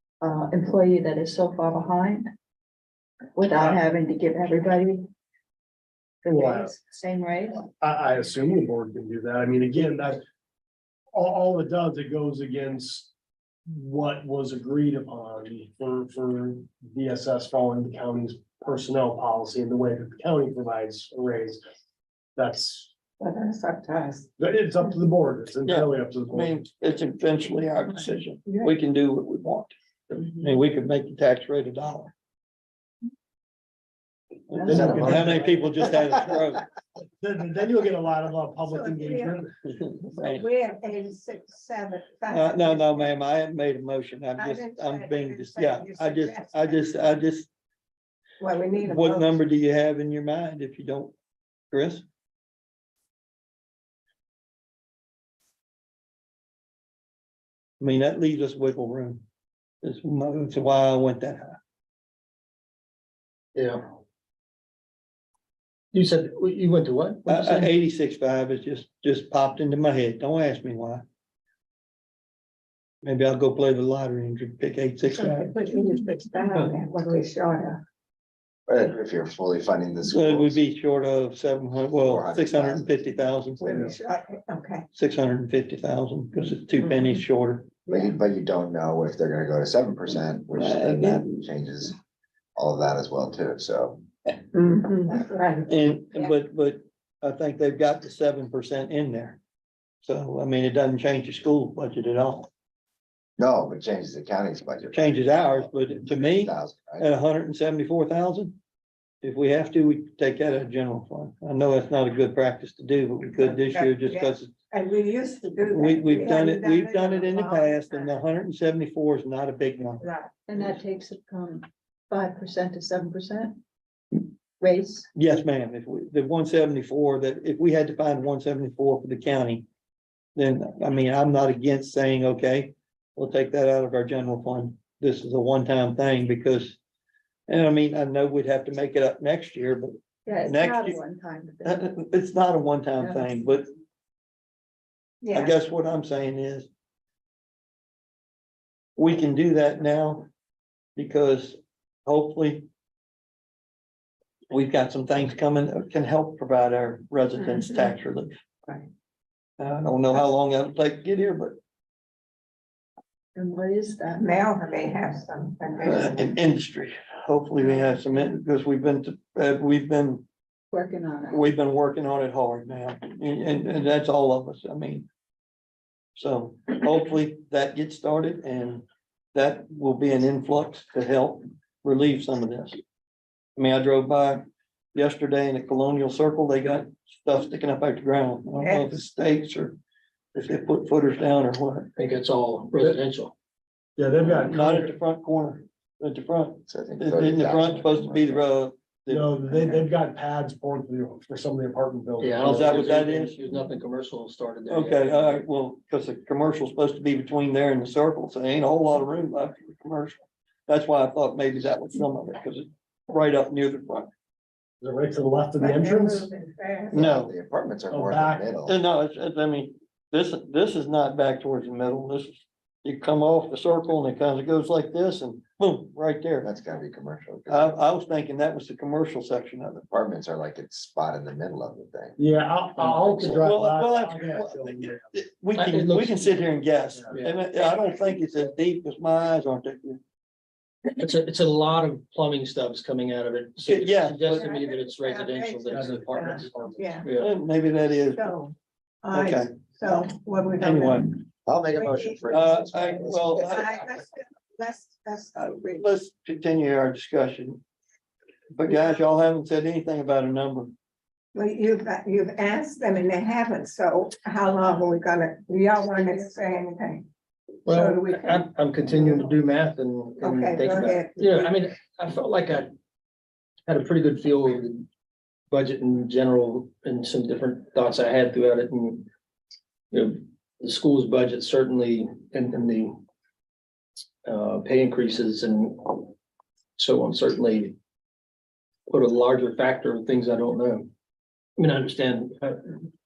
uh, employee that is so far behind? Without having to give everybody the Wow. raise, same raise? I, I assume the board can do that. I mean, again, that. All, all it does, it goes against. What was agreed upon for, for DSS following the county's personnel policy and the way that the county provides a raise. That's, But that's up to us. that it's up to the board. It's entirely up to the I board. mean, it's eventually our decision. Yeah. We can do what we want. I mean, we could make the tax rate a dollar. Then That's not a How many people just had a stroke? Then, then you'll get a lot of uh, public engagement. We have eighty-six, seven. Uh, no, no, ma'am, I haven't made a motion. I'm I just, didn't say- I'm I being, didn't just say yeah, you I just, suggest I that. just, I just, Well, we need. a what vote. number do you have in your mind if you don't, Chris? I mean, that leaves us wiggle room. That's mo- That's why I went that high. Yeah. You said, you went to what? What'd you Uh, say? Eighty-six five is just, just popped into my head. Don't ask me why. Maybe I'll go play the lottery and pick eight, six, five. But you just fixed that, what we short of. But if you're fully funding the So it would schools, be short of seven hundred, well, six hundred and fifty thousand, we were short, okay. six hundred and fifty thousand, because it's two pennies shorter. but you, but you don't know if they're gonna go to seven percent, which Right, then that yeah. changes all of that as well too, so. That's right. And, Yeah. but, but I think they've got the seven percent in there. So, I mean, it doesn't change the school budget at all. No, it changes the county's budget. Changes ours, but to me, uh, Thousand, right? at hundred and seventy-four thousand. If we have to, we could take that out of general fund. I know that's not a good practice to do, but we could this year just because And we used to do. that. we, we've done it, haven't we've done it in the a long past and the time. hundred and seventy-four is not a big number. Right. And that takes it from five percent to seven percent raise. Yes, ma'am. If we, the one seventy-four, that if we had to find one seventy-four for the county, then, I mean, I'm not against saying, okay, we'll take that out of our general fund. This is a one-time thing because, and I mean, I know we'd have to make it up next year, but Yeah, it's Next not a year- one-time Uh, thing. It's not a one-time Yeah. thing, but I Yeah, guess what I'm saying is. We can do that now because hopefully. We've got some things coming that can help provide our residents tax relief. Right. I don't know how long that'll take to get here, but And what is that? Mel may have some. uh, in industry, hopefully we have some, in- because we've been, to- uh, we've been Working on it. we've been working on it hard now, and, and, and that's all of us, I mean. So hopefully that gets started and that will be an influx to help relieve some of this. I mean, I drove by yesterday in the Colonial Circle, they got stuff sticking up out the ground, I don't know if it's stakes or if they put footers down or what, I think it's all residential. Yeah, they've got. not at the front corner, at the front, So I think in the 30,000 front supposed to be the, uh, No, they, they've got pads poured for the, for some of the apartment buildings. Yeah. I Oh, don't is that think what that there's is? anything- There's nothing commercial started there. yet. Okay, all right, well, because the commercial's supposed to be between there and the circle, so there ain't a whole lot of room left for the commercial. That's why I thought maybe that was some of it, because it's right up near the front. Is it right to the left of the entrance? Mm. No, The apartments are Oh, more in back. the middle. no, it's, it's, I mean, this, this is not back towards the middle, this is, you come off the circle and it kind of goes like this and boom, right there. That's gotta be commercial. 'cause I, I was thinking that was the commercial section of it. Apartments are like it's spot in the middle of the thing. Yeah, I'll, I'll drive by. Well, well, I'll that's- get well, it. it- it- We It can, we looks- can sit here and guess, Yeah. and I I don't think it's as deep as my eyes aren't that. It's a, it's a lot of plumbing stubs coming out of it. So Yeah, yeah, it Suggests to me that it's residential, that it's apartments. Yeah, Yeah. Eh, Maybe that is, so, all okay, right, so what we. gonna do? anyway. I'll make a motion for. Uh, I, well, All I- right, Let's, let's, let's. I- read. let's continue our discussion. But guys, y'all haven't said anything about a number. Well, you've, you've asked them and they haven't, so how long are we gonna, do y'all wanna say anything? So do Well, we- I'm, I'm continuing to do math and. and Okay, think go about it. ahead. Yeah, I mean, I felt like I had a pretty good feel of the budget in general and some different thoughts I had throughout it and. You know, the school's budget certainly and, and the uh, pay increases and so on certainly put a larger factor of things I don't know. I mean, I understand uh,